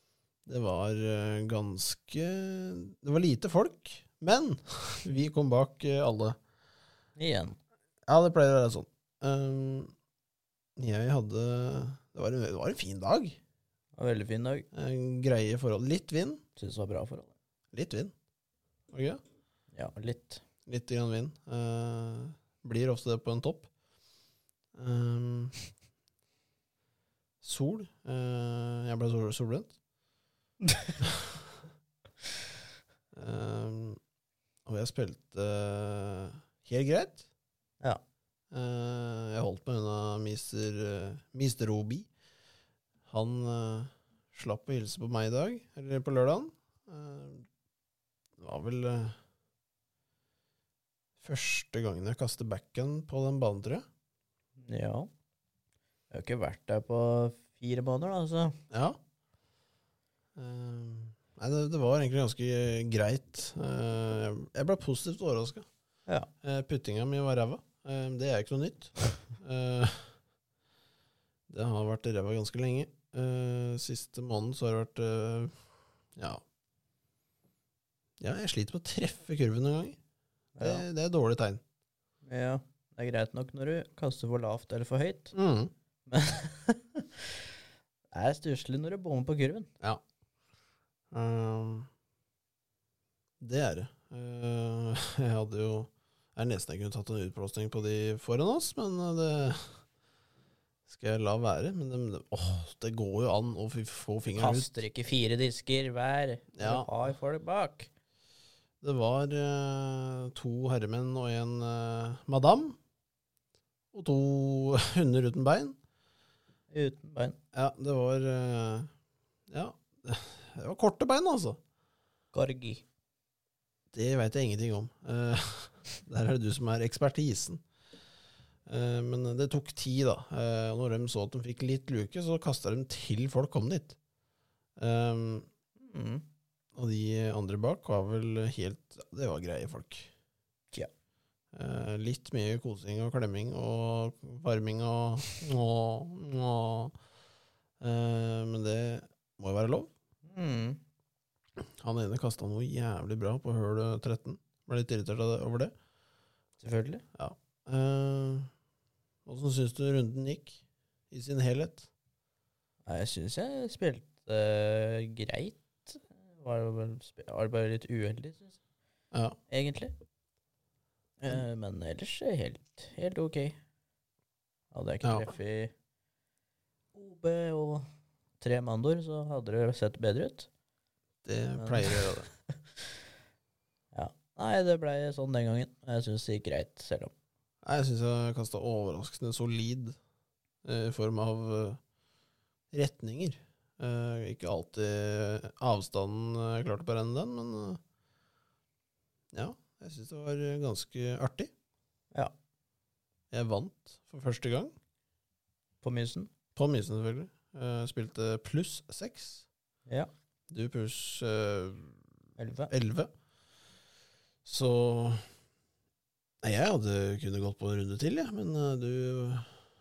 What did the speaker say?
det var eh, ganske Det var lite folk, men vi kom bak eh, alle. Igjen. Ja, det pleier å være sånn. Um, jeg hadde det var, en, det var en fin dag. Det var en veldig fin dag. En greie forhold. Litt vind. Syns det var bra forhold. Litt vind. Var det ikke det? Ja, litt. Litt grann vind. Eh, blir ofte det på en topp. Ehm, sol. Eh, jeg ble sol solbrent. Ehm, og jeg spilte eh, helt greit. Ja. Eh, jeg holdt meg unna mister, eh, mister Obi. Han eh, slapp å hilse på meg i dag, eller på lørdagen. Eh, det var vel eh, Første gangen jeg kastet backen på den banen, tror jeg. Ja. Jeg har ikke vært der på fire måneder, da, altså. så Ja. Eh, nei, det, det var egentlig ganske eh, greit. Eh, jeg- jeg ble positivt overraska. Ja. puttinga mi var ræva. Eh, det er ikke noe nytt. Eh, det har vært ræva ganske lenge. Eh, siste måneden så har det vært eh, Ja. Ja, jeg sliter med å treffe kurven noen ganger. Det, ja. det er et dårlig tegn. ja. Det er greit nok når du kaster for lavt eller for høyt, Mm. men det er stusslig når du bommer på kurven. Ehm, det er det. Eh, jeg hadde jo Jeg er nesten jeg kunne tatt en utblåsning på de foran oss, men eh, det skal jeg la være. Men det, det, åh, det går jo an å fi- få fingeren ut. Kaster ikke fire disker hver. Ja. Ja. Du har folk bak. Det var eh, to herremenn og en eh, madam. Og to hunder uten bein. Uten bein. Ja, det var eh, Ja, det var korte bein, altså. Gorgi. Det veit jeg ingenting om. Eh, der er det du som er ekspertisen. Eh, men det tok tid, da. Eh, og når de så at de fikk litt luke, så kasta de til folk kom dit. Eh, Mm. og de andre bak var vel helt Det var greie folk. Tja. Eh, litt mye kosing og klemming og varming og, og, og eh, Men det må jo være lov. Mm. eh, Han ene kasta noe jævlig bra på høl 13. Ble litt irritert av det- over det. Selvfølgelig. Åssen syns du runden gikk i sin helhet? Nei, jeg syns jeg spilte eh, greit. Var, jo vel sp- var bare litt uheldig, syns jeg, Ja. egentlig. Eh, men ellers eh, helt, helt ok. Hadde jeg ikke Ja. treffet OB og tre mandoer, så hadde det sett bedre ut. Det Men- pleier å gjøre det. Nei, det blei sånn den gangen. Jeg syns det gikk greit, selv om Nei, Jeg syns jeg kasta overraskende solid eh, i form av eh, retninger. Eh, ikke alltid avstanden eh, klarte å berenne den, men eh, ja, jeg syns det var eh, ganske artig. Ja. Jeg vant for første gang, På Mysen. på Mysen selvfølgelig. Eh, spilte pluss seks. Ja. Du pluss eh, 11. 11. Så Nei, jeg hadde kunne gått på en runde til, jeg, men eh, du